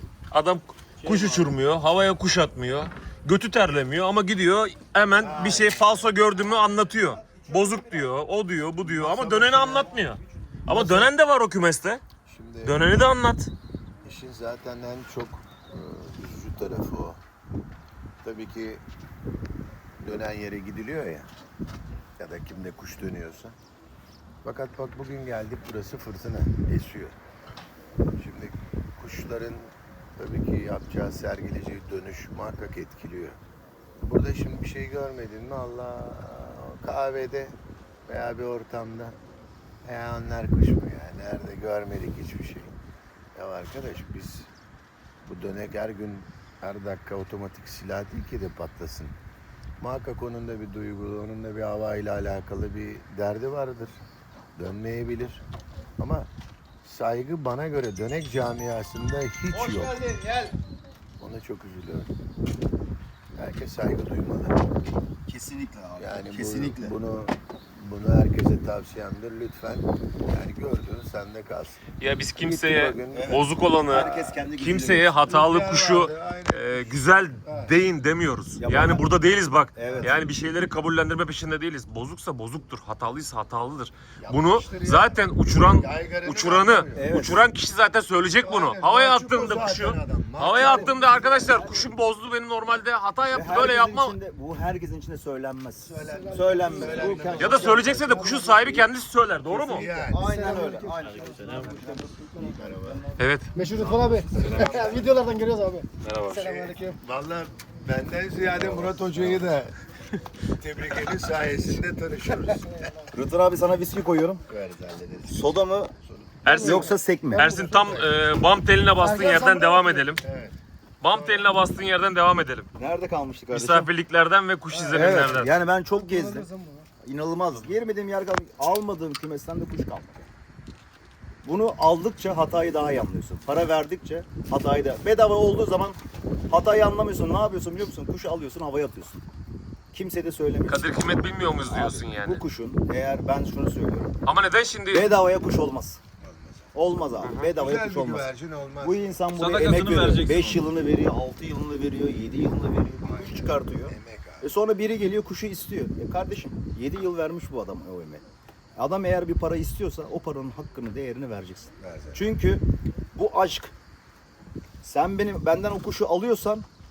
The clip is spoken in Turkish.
Adam kuş uçurmuyor, havaya kuş atmıyor, götü terlemiyor ama gidiyor hemen bir şey falso gördü mü anlatıyor. Bozuk diyor, o diyor, bu diyor ama döneni anlatmıyor. Ama dönen de var o kümeste. Şimdi Döneni de anlat. işin zaten en çok e, üzücü tarafı o. Tabii ki dönen yere gidiliyor ya. Ya da kimde kuş dönüyorsa. Fakat bak bugün geldik burası fırtına esiyor. Şimdi kuşların tabii ki yapacağı sergileceği dönüş muhakkak etkiliyor. Burada şimdi bir şey görmedin mi Allah kahvede veya bir ortamda ya onlar kuş mu ya nerede görmedik hiçbir şey. Ya arkadaş biz bu dönek her gün her dakika otomatik silah değil ki de patlasın. Muhakkak onun da bir duygu, onun da bir hava ile alakalı bir derdi vardır. Dönmeyebilir. Ama saygı bana göre dönek camiasında hiç yok. Ona çok üzülüyorum. Herkes saygı duymalı. Kesinlikle abi. Yani Kesinlikle. bunu bunu herkese tavsiyemdir lütfen. Yani gördüğün sende kalsın. Ya biz kimseye bozuk olanı, Herkes kendi gözüyle kimseye hatalı kuşu e, güzel deyin demiyoruz. Ya Yani bana- burada değiliz bak. Evet. Yani bir şeyleri kabullendirme peşinde değiliz. Bozuksa bozuktur, hatalıysa hatalıdır. Ya Bunu işleri zaten uçuran Yaygarını uçuranı. Evet. uçuran kişi zaten söyleyecek bunu. Aynen, Havaya mahcup attığımda kuşu, havaya attığımda arkadaşlar kuşum bozdu beni normalde hata yaptı böyle yapmam. içinde- bu herkesin içinde söylenmez. Söylenmez. Söylenmez. Söylenmez. Ya da görecekse de kuşun sahibi kendisi söyler. Doğru mu? Yani. Aynen öyle. Aynen. Evet. Meşhur Rıdvan abi. Videolardan görüyoruz abi. Merhaba. Selamünaleyküm. Vallahi benden ziyade Murat Hoca'yı da tebrik edin sayesinde tanışıyoruz. Rıdvan abi sana viski koyuyorum. Ver hallederiz. Soda mı Ersin, yoksa sek mi? Ersin tam e, bam teline bastığın yerden devam edelim. Evet. Bam teline bastığın yerden devam edelim. Nerede kalmıştık kardeşim? Misafirliklerden ve kuş Evet. izlenimlerden. Yani ben çok gezdim. İnanılmaz. Girmediğim yer kalmadı. Almadığım kümesten de kuş kalmadı. Bunu aldıkça hatayı daha iyi anlıyorsun. Para verdikçe hatayı da. Bedava olduğu zaman hatayı anlamıyorsun. Ne yapıyorsun biliyor musun? Kuşu alıyorsun havaya atıyorsun. Kimse de söylemiyor. Kadir kıymet bilmiyor muyuz diyorsun Abi, yani. Bu kuşun eğer ben şunu söylüyorum. Ama neden şimdi Bedavaya kuş olmaz. Olmaz abi. Bedavaya Güzel kuş bir olmaz. güvercin olmaz. Bu insan buraya Sadakatini emek veriyor. vereceksin 5 yılını veriyor, 6 yılını veriyor, 7 yılını veriyor. Bir kuş çıkartıyor. Emek abi. E sonra biri geliyor kuşu istiyor. E kardeşim 7 yıl vermiş bu adam o emeği. Adam eğer bir para istiyorsa o paranın hakkını, değerini vereceksin. Vereceksin. Çünkü bu aşk. Sen benim benden o kuşu alıyorsan